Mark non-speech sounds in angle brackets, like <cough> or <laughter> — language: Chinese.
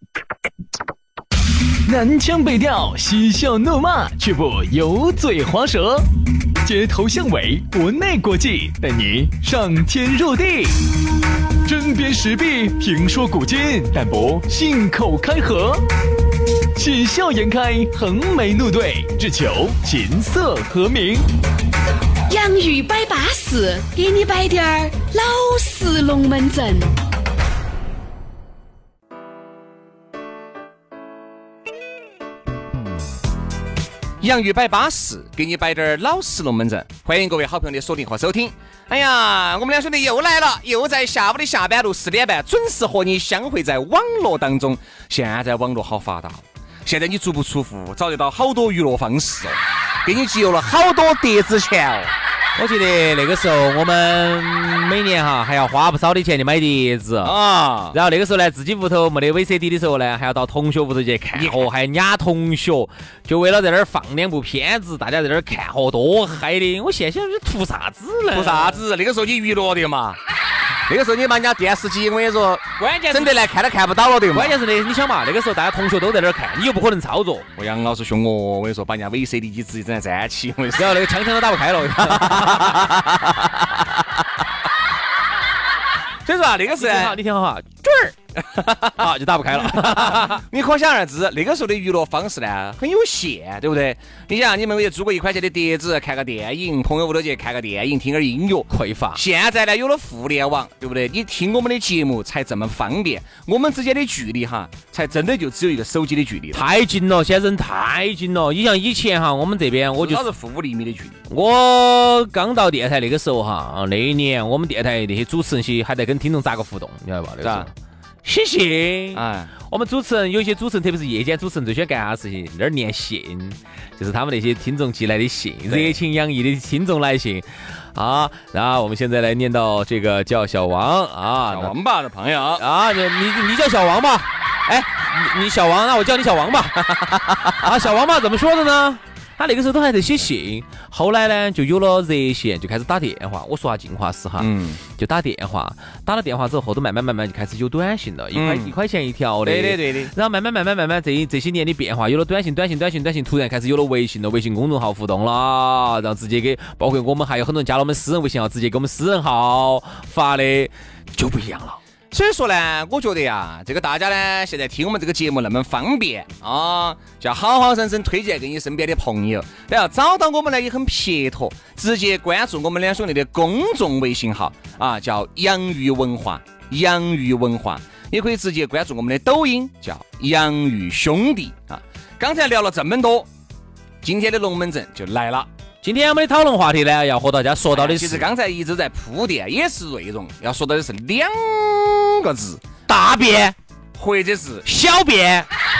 南腔北调，嬉笑怒骂，却不油嘴滑舌；街头巷尾，国内国际，带你上天入地。针砭时弊，评说古今，但不信口开河。喜笑颜开，横眉怒对，只求琴瑟和鸣。洋芋摆巴士，给你摆点儿老式龙门阵。洋芋摆巴适，给你摆点儿老实龙门阵。欢迎各位好朋友的锁定和收听。哎呀，我们两兄弟又来了，又在下午的下班路四点半准时和你相会在网络当中。现在网络好发达，现在你足不出户，找得到好多娱乐方式哦，给你节约了好多叠子钱哦。我记得那个时候我们每年哈还要花不少的钱去买碟子啊，然后那个时候呢，自己屋头没得 VCD 的时候呢，还要到同学屋头去看哦，还压同学，就为了在那儿放两部片子，大家在那儿看哦，多嗨的！我现在想，这图啥子呢？图啥？子？那个时候你娱乐的嘛，那个时候你把人家电视机，我跟你说，关键整得来看都看不到了的嘛。关键是呢，你想嘛，那个时候大家同学都在那儿看，你又不可能 <laughs> 操作，我杨老师凶哦，我跟你说，把人家 VCD 机直接整成粘起，我跟你说然。后那个枪枪都打不开了。所以说啊，那个你是听好，你听好哈，准儿，啊就打不开了。你可想而知，那个时候的娱乐方式呢很有限，对不对？你想，你们也租个一块钱的碟子，看个电影，朋友屋头去看个电影，听点音乐。匮乏。现在呢，有了互联网，对不对？你听我们的节目才这么方便，我们之间的距离哈，才真的就只有一个手机的距离了，太近了，现在人太近了。你像以前哈，我们这边我就至少是负五厘米的距离。我刚到电台那个时候哈，啊那一年我们电台那些主持人些还在跟听众咋个互动，你晓得吧？那个时候咋，谢谢。哎，我们主持人有些主持人，特别是夜间主持人，最喜欢干啥事情？那儿念信，就是他们那些听众寄来的信，对热情洋溢的听众来信啊。然后我们现在来念到这个叫小王啊，小那王八的朋友，啊，你你你叫小王吧？哎，你你小王，那我叫你小王吧。 <laughs> 啊，小王吧怎么说的呢？他那个时候都还在写信，后来呢就有了热线，就开始打电话。我说下进化史哈，嗯，就打电话，打了电话之后，后头慢慢慢慢就开始有短信了，一块、嗯一块钱一条的。对的对的，然后慢慢慢慢慢慢，这这些年的变化，有了短信，短信，短信，短信，突然开始有了微信了，微信公众号互动了，然后直接给，包括我们还有很多人加了我们私人微信号，直接给我们私人号发的，就不一样了。所以说呢，我觉得呀，这个大家呢，现在听我们这个节目那么方便啊，就要好好生生推荐给你身边的朋友。然后找到我们呢也很撇脱，直接关注我们两兄弟的公众微信号啊，叫“洋芋文化”，洋芋文化，也可以直接关注我们的抖音，叫“洋芋兄弟”啊。刚才聊了这么多，今天的龙门阵就来了。今天我们的讨论话题呢，要和大家说到的哎其实是刚才一直在铺垫，也是内容要说到的是两个字：大便，或者是小便。